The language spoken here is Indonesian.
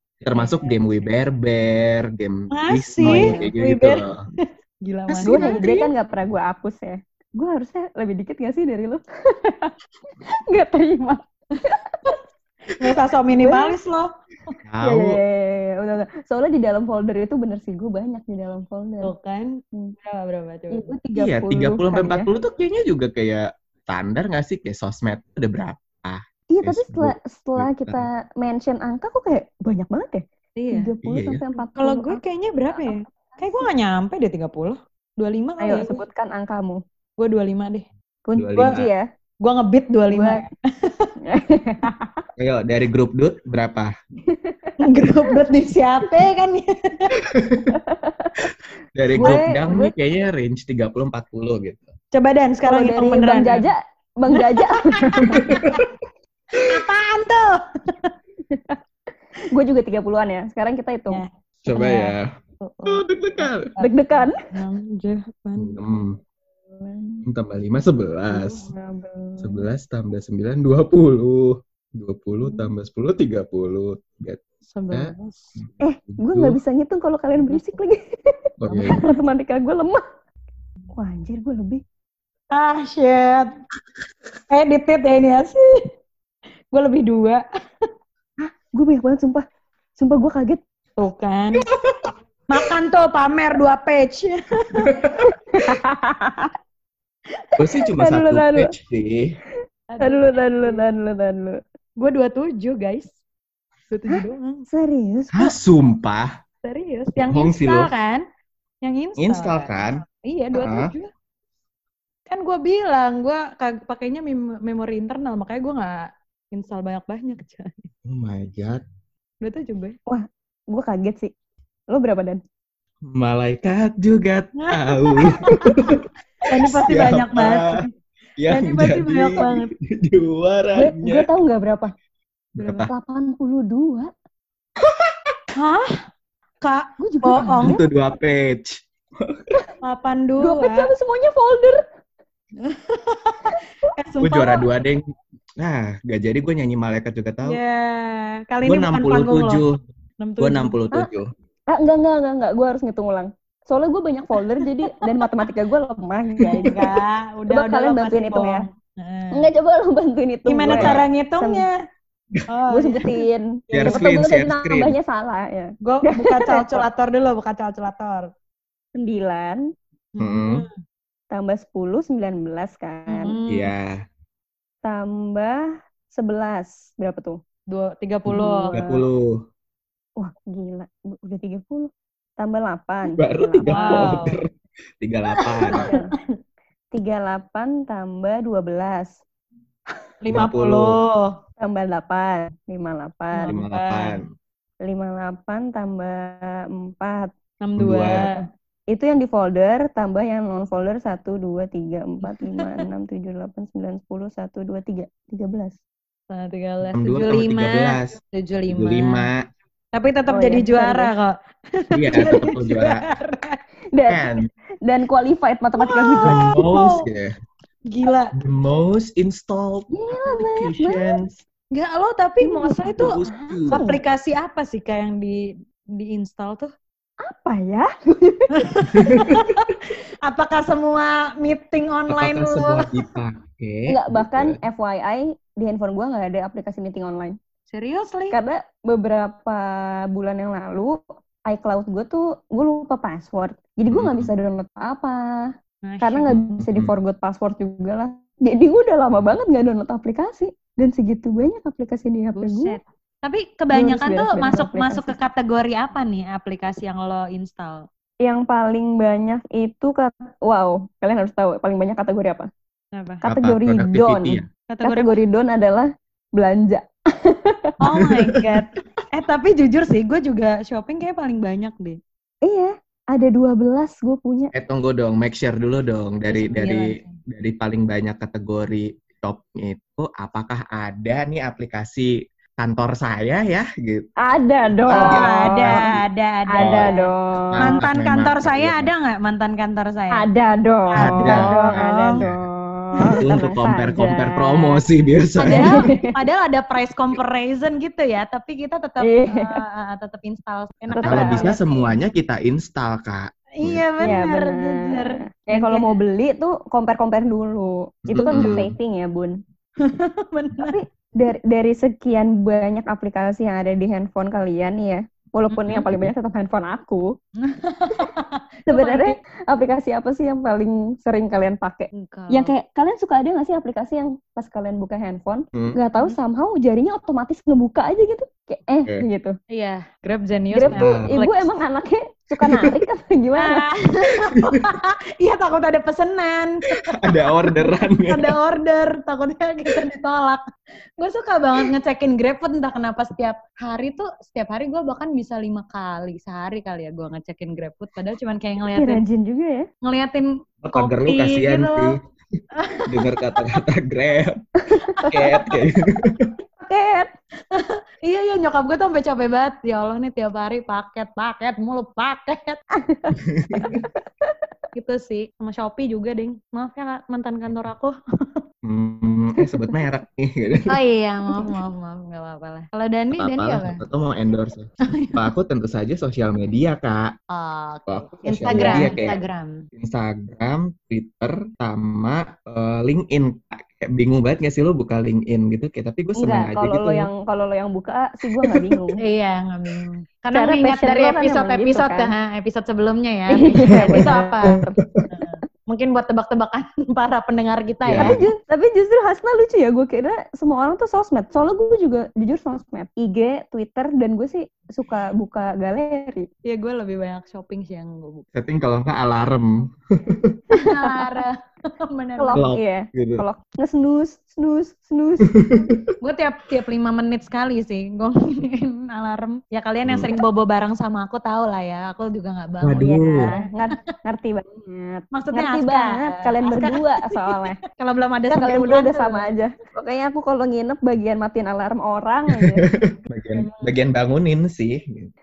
Termasuk game We Bear Bear, game? Wisma, kayak gitu. Gila Masih Gue nangkring. HD kan gak pernah gue hapus ya. Gue harusnya lebih dikit gak sih dari lu? gak terima. Nggak usah so minimalis loh. Ya, Tahu. ya, ya, ya, ya, udah, udah. Soalnya di dalam folder itu bener sih, gue banyak di dalam folder. Tuh kan. Hmm. Berapa, berapa coba? Iya, gue 30 Iya, 30 sampai kan ya. 40 tuh kayaknya juga kayak standar nggak sih? Kayak sosmed ada berapa? Iya, tapi setelah setelah Twitter. kita mention angka kok kayak banyak banget ya? Iya. 30 Iya, ya. sampai 40. Kalau gue kayaknya berapa ya? Kayak gue gak nyampe deh 30. 25 kali Ayo ya. sebutkan angkamu. Gue 25 deh. 25. Kunci ya. Gue ngebit 25. Gua- Ayo dari grup Dut berapa? Grup di siapa kan ya? Dari Gue- grup Dang gue- nih kayaknya range 30 40 gitu. Coba Dan sekarang Kalau hitung dari beneran. Bang. Jaja, Bang Jaja, Apaan tuh? gue juga 30-an ya. Sekarang kita hitung. Ya. Coba Iya. ya. Oh, deg-degan. Deg-degan. 6, 8, 6 tambah 5 11. 11 tambah 9 20. 20 tambah 10 30. Get. 11. Eh, gue nggak bisa ngitung kalau kalian berisik lagi. Oke. Matematika gue lemah. Wah, anjir gue lebih. Ah, shit. Edited ya ini ya sih. Gue lebih dua. Gue banyak banget, sumpah. Sumpah gue kaget. Tuh kan. Makan tuh pamer dua page. Gue sih cuma satu page sih. Tahan dulu, tahan dulu, tahan dulu, tahan dulu. Gue 27 guys. 27 doang. Serius? Hah, sumpah. Serius. Yang Bohong install kan? Yang install, Install kan? Iya, 27. Kan gue bilang, gue pakainya mem- memori internal, makanya gue nggak install banyak-banyak. Oh my god. 27 gue. Gue kaget sih. Lo berapa, Dan? Malaikat juga tahu. Ini pasti Siapa banyak banget. Yang Ini pasti jadi banyak banget. Gue juaranya. gue tahu nggak berapa? Berapa? 82. Hah? Kak, Gue juga Bohong. Itu dua page. 82. Dua page tapi semuanya folder. Eh, Gue juara dua, Deng. Nah, gak jadi gue nyanyi malaikat juga tahu. Ya, kali Gue ini bukan panggung lo. 67. Gue 67. Ah, enggak, enggak, enggak, enggak. Gue harus ngitung ulang. Soalnya gue banyak folder jadi dan matematika gue lemah guys. Enggak, udah Coba udah kalian bantuin hitung ya. Heeh. Enggak coba lo bantuin itu. Gimana Gue- cara ngitungnya? Oh, Gue sebutin. Share screen, gue share screen. nambahnya salah ya. gue buka calculator dulu, buka calculator. 9 Mm-mm. tambah 10, 19 kan. Hmm, Iya. Tambah 11. Berapa tuh? Dua, 30. Dua. 30. Wah, gila. Udah 30. Tambah 8. Baru 3 Wow. folder. 38. 38 tambah 12. 50. Tambah 8. 58. 58. 58 tambah 4. 62. Itu yang di folder, tambah yang non folder 1, 2, 3, 4, 5, 6, 7, 8, 9, 10, 1, 2, 3. 13. Nah, 13. 62 tambah 75. 13. 75. Tapi tetap Oh, jadi iya, juara kok. Iya, tetap juara. Dan, Kan, dan qualified matematika gue Wow. the most, ya. Gila. The most installed Gila, applications. Enggak lo tapi maksudnya itu Bagus tuh. aplikasi apa sih kayak yang di diinstal tuh? Apa ya? Apakah semua meeting online Apakah lu? semua dipakai? Enggak, bahkan Gitu. FYI di handphone gue nggak ada aplikasi meeting online. Serius, Li? Karena beberapa bulan yang lalu iCloud gue tuh gue lupa password. Jadi gue nggak Hmm. bisa download apa Masya karena nggak bisa di forgot password juga lah. Jadi gue udah lama banget nggak download aplikasi dan segitu banyak aplikasi di HP gue. Tapi kebanyakan tuh masuk aplikasi. masuk ke kategori apa nih aplikasi yang lo install? Yang paling banyak itu wow kalian harus tahu paling banyak kategori apa? Apa? Kategori down. ya? Kategori Kategori down adalah belanja. Oh my god. Eh tapi jujur sih, gue juga shopping kayak paling banyak deh. Iya, ada 12 gue punya. Eh tunggu dong, make sure dulu dong dari Sembilan dari dari paling banyak kategori topnya itu apakah ada nih aplikasi kantor saya ya gitu. Ada dong. Oh, Ada. ada, ada, ada. Ada dong. Mantan kantor saya iya. ada nggak mantan kantor saya? Ada dong. Ada. dong. Ada dong. Itu untuk compare compare saja. promosi biasanya. Padahal, padahal ada price comparison gitu ya, tapi kita tetap eh, tetap install. Enak Kalau Betul. bisa semuanya kita install kak. Iya Iya benar, benar. jujur. Kayak kalau mau beli tuh compare-compare dulu. Itu kan untuk saving ya, Bun. Benar. Tapi dari dari sekian banyak aplikasi yang ada di handphone kalian ya, walaupun yang paling banyak tetap handphone aku. Sebenarnya aplikasi apa sih yang paling sering kalian pakai? Enggak. Yang kayak kalian suka ada nggak sih aplikasi yang pas kalian buka handphone, Hmm. nggak tahu somehow jarinya otomatis ngebuka aja gitu, kayak eh Oke. gitu. Iya, Grab Genius. Grab tuh ibu emang anaknya suka narik atau gimana? Ah. Iya takut ada pesenan, Ada orderan ya. ada order, takutnya kita ditolak. Gue suka banget ngecekin GrabFood entah kenapa setiap hari tuh, setiap hari gue bahkan bisa lima kali sehari kali ya gue ngecekin GrabFood. Padahal cuman kayak ngeliatin rajin juga ya. ngeliatin Pagar lu Kopi kasihan gitu sih. Dengar kata-kata grab, cat kayak gitu. Paket. Iya iya nyokap gue tuh sampai capek banget. Ya Allah nih tiap hari paket paket mulu paket. gitu sih. Sama Shopee juga ding. Maaf ya Kak, mantan kantor aku. Hmm, eh sebut merek nih. Gitu. Oh iya maaf maaf maaf nggak apa-apa lah. Kalau Dani Dani Apa-apa apa? atau mau endorse. Pak aku tentu saja sosial media kak. Oh, aku sosial Instagram media kayak Instagram. Instagram, Twitter, sama eh, LinkedIn. Kak. Kayak bingung banget gak sih lo buka LinkedIn gitu? Kayak tapi gue seneng Enggak, aja kalau gitu. lo yang kalau lo yang buka sih gue nggak bingung. Iya nggak bingung. Karena Cara mengingat passion dari lo kan episode-episode gitu kan. eh, episode sebelumnya ya. Iya, itu benar. apa? Mungkin buat tebak-tebakan para pendengar kita Iya. ya. tapi, ju- tapi justru Hasna lucu ya, gue kira semua orang tuh sosmed. Soalnya gue juga jujur sosmed, IG, Twitter, dan gue sih suka buka galeri. Iya gue lebih banyak shopping sih yang gue buka. Setting kalau nggak alarm Lara. Clock. iya. gitu. Kalau nge-snooze, snooze, snooze. Gue tiap tiap lima menit sekali sih gue alarm. Ya kalian yang Hmm. sering bobo bareng sama aku tahu lah ya. Aku juga nggak bangun. Waduh. Iya, ngar- ngerti banget. Maksudnya ngerti Aska. banget kalian Aska berdua soalnya. Kalau belum ada Kan kalian berdua udah sama aja. Pokoknya aku kalau nginep bagian matiin alarm orang aja. Bagian, bagian bangunin sih.